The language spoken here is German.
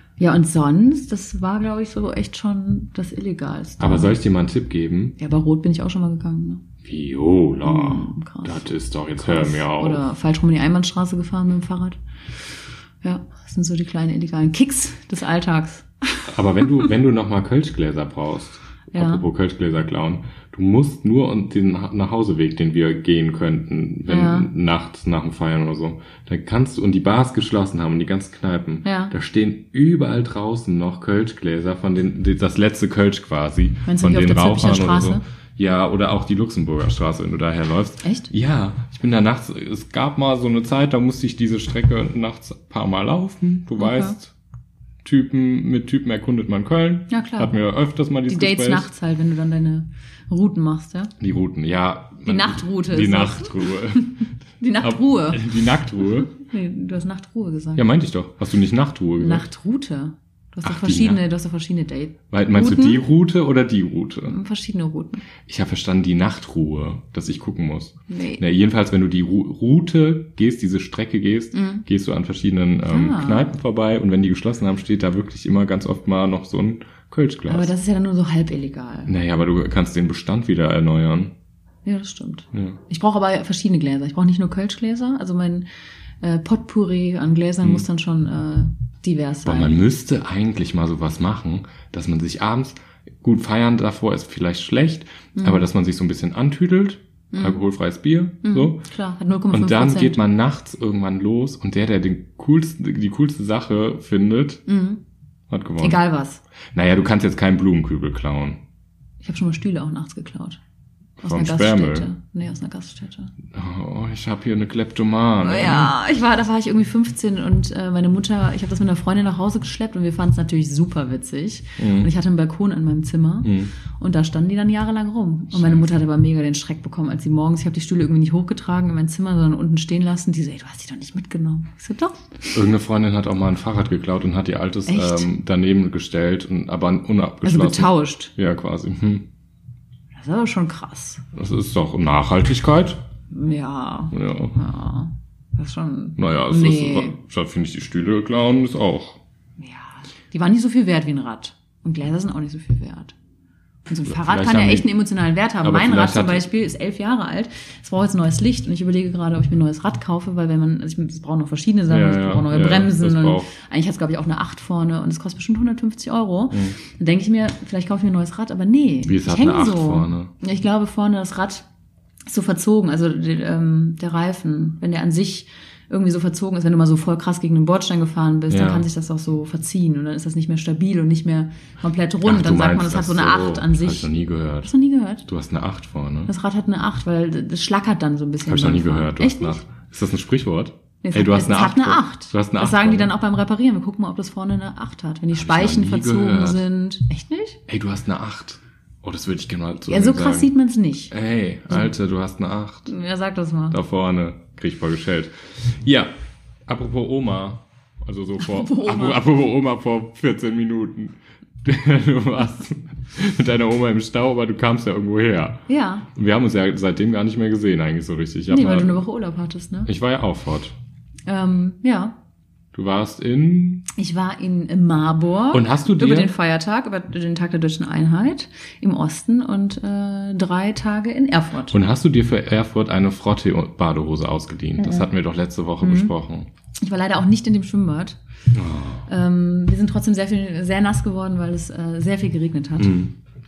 Ja, und sonst, das war, glaube ich, so echt schon das Illegalste. Aber soll ich dir mal einen Tipp geben? Ja, bei Rot bin ich auch schon mal gegangen. Ne? Viola, Mhm, krass. das ist doch, jetzt hör mir auf. Oder falsch rum in die Einbahnstraße gefahren mit dem Fahrrad. Ja, das sind so die kleinen illegalen Kicks des Alltags. Aber wenn du, wenn du nochmal Kölschgläser brauchst, Ja. apropos Kölschgläser klauen, du musst nur und den Ha- Nachhauseweg, den wir gehen könnten, wenn Ja. nachts nach dem Feiern oder so, dann kannst du, und die Bars geschlossen haben und die ganzen Kneipen, Ja. da stehen überall draußen noch Kölschgläser von den, die, das letzte Kölsch quasi, Meinst du von hier auf den der Zülpicher Rauchern oder so. Straße? Ja, oder auch die Luxemburger Straße, wenn du daher läufst. Echt? Ja, ich bin da nachts, es gab mal so eine Zeit, da musste ich diese Strecke nachts ein paar Mal laufen, du Okay. weißt. Typen, mit Typen erkundet man Köln. Ja, klar. Hat mir öfters mal Die dieses Dates Gespräch. nachts halt, wenn du dann deine Routen machst, ja? Die Routen, ja. Die Nachtroute Die ist das. Nachtruhe. Die Ab- Nachtruhe. Die Nachtruhe. Nee, du hast Nachtruhe gesagt. Ja, meinte ich doch. Hast du nicht Nachtruhe gesagt? Nachtroute. Du hast doch Ach, die verschiedene, Nacht- du hast doch verschiedene Dates. Weil- Meinst du Routen? die Route oder die Route? Verschiedene Routen. Ich habe verstanden, die Nachtruhe, dass ich gucken muss. Nee. Na, jedenfalls, wenn du die Ru Route gehst, diese Strecke gehst, Mhm. gehst du an verschiedenen ähm, Ah. Kneipen vorbei und wenn die geschlossen haben, steht da wirklich immer ganz oft mal noch so ein Kölschglas. Aber das ist ja dann nur so halb illegal. naja, aber du kannst den Bestand wieder erneuern. Ja, das stimmt. Ja. Ich brauche aber verschiedene Gläser. Ich brauche nicht nur Kölschgläser. Also mein äh, Potpourri an Gläsern muss dann schon äh, divers Mhm. Aber sein. man müsste eigentlich mal sowas machen, dass man sich abends, gut feiern davor ist vielleicht schlecht, aber dass man sich so ein bisschen antüdelt, alkoholfreies Bier, Mhm, so. Klar, hat 0,5 Und dann Prozent. geht man nachts irgendwann los und der, der den coolsten, die coolste Sache findet, Mhm. hat gewonnen. Egal was. Naja, du kannst jetzt keinen Blumenkübel klauen. Ich habe schon mal Stühle auch nachts geklaut. Aus Vom einer Sperrmüll. Gaststätte. Nee, aus einer Gaststätte. Oh Oh, ich habe hier eine Kleptomane. Ja, ich war, da war ich irgendwie 15 und äh, meine Mutter, ich habe das mit einer Freundin nach Hause geschleppt und wir fanden es natürlich super witzig. Mhm. Und ich hatte einen Balkon an meinem Zimmer und da standen die dann jahrelang rum. Und meine Mutter hat aber mega den Schreck bekommen, als sie morgens, ich habe die Stühle irgendwie nicht hochgetragen in mein Zimmer, sondern unten stehen lassen. Die so, ey, du hast die doch nicht mitgenommen. Ich so, doch. Irgendeine Freundin hat auch mal ein Fahrrad geklaut und hat ihr altes Echt? ähm, daneben gestellt, und, aber Also unabgeschlossen. getauscht. Ja, quasi. Hm. Das ist aber schon krass. Das ist doch Nachhaltigkeit. Ja, Ja. ja. Das ist schon. Naja, es nee. ist, statt finde ich die Stühle klauen, ist auch. Ja, die waren nicht so viel wert wie ein Rad. Und Gläser sind auch nicht so viel wert. Und so ein Fahrrad vielleicht kann ja haben die- echt einen emotionalen Wert haben. Aber Mein vielleicht Rad zum hat- Beispiel ist elf Jahre alt. Es braucht jetzt neues Licht und ich überlege gerade, ob ich mir ein neues Rad kaufe, weil wenn man, also ich, es braucht noch verschiedene Sachen, Ja, es ja, braucht neue ja, das Bremsen und braucht- eigentlich hat es glaube ich auch eine 8 vorne und es kostet bestimmt 150 Euro. Dann denke ich mir, vielleicht kaufe ich mir ein neues Rad, aber nee. Mhm. Wie, es ich hat häng eine 8 so. vorne? Ja, Ich glaube vorne das Rad ist so verzogen, also die, ähm, der Reifen, wenn der an sich irgendwie so verzogen ist, wenn du mal so voll krass gegen den Bordstein gefahren bist, dann Ja. kann sich das auch so verziehen und dann ist das nicht mehr stabil und nicht mehr komplett rund. Ach, du dann sagt man, meinst das hat so eine das so. Acht an Hab ich sich. noch Hast nie du gehört. noch nie gehört? Du hast eine 8 vorne. Das Rad hat eine Acht, weil das schlackert dann so ein bisschen. Habe ich noch nie beim Fahren. gehört. Du hast Echt nicht? eine Acht. Ist das ein Sprichwort? Nee, es Ey, du hat- hast es eine hat 8. eine Acht. Du hast eine ne? das 8 sagen die vorne. dann auch beim Reparieren. Wir gucken mal, ob das vorne eine Acht hat, wenn die ich noch Speichen nie verzogen gehört. sind. Echt nicht? Ey, du hast eine 8. Oh, das würde ich gerne mal zu Ja, mir so krass sagen. sieht man es nicht. Ey, Alter, du hast eine 8. Ja, sag das mal. Da vorne. Krieg ich voll geschellt. Ja, apropos Oma. Also so vor. Apropos Oma. Apropos, apropos Oma vor 14 Minuten. Du warst mit deiner Oma im Stau, aber du kamst ja irgendwo her. Ja. Und wir haben uns ja seitdem gar nicht mehr gesehen, eigentlich so richtig. Ich, hab Nee, weil mal, du eine Woche Urlaub hattest, ne? ich war ja auch fort. Ähm, ja. Du warst in. Ich war in Marburg. Und hast du dir- Über den Feiertag, über den Tag der Deutschen Einheit im Osten und äh, drei Tage in Erfurt. Und hast du dir für Erfurt eine Frotte-Badehose ausgeliehen? Das hatten wir doch letzte Woche Mhm. besprochen. Ich war leider auch nicht in dem Schwimmbad. Oh. Ähm, wir sind trotzdem sehr viel, sehr nass geworden, weil es äh, sehr viel geregnet hat. Mhm.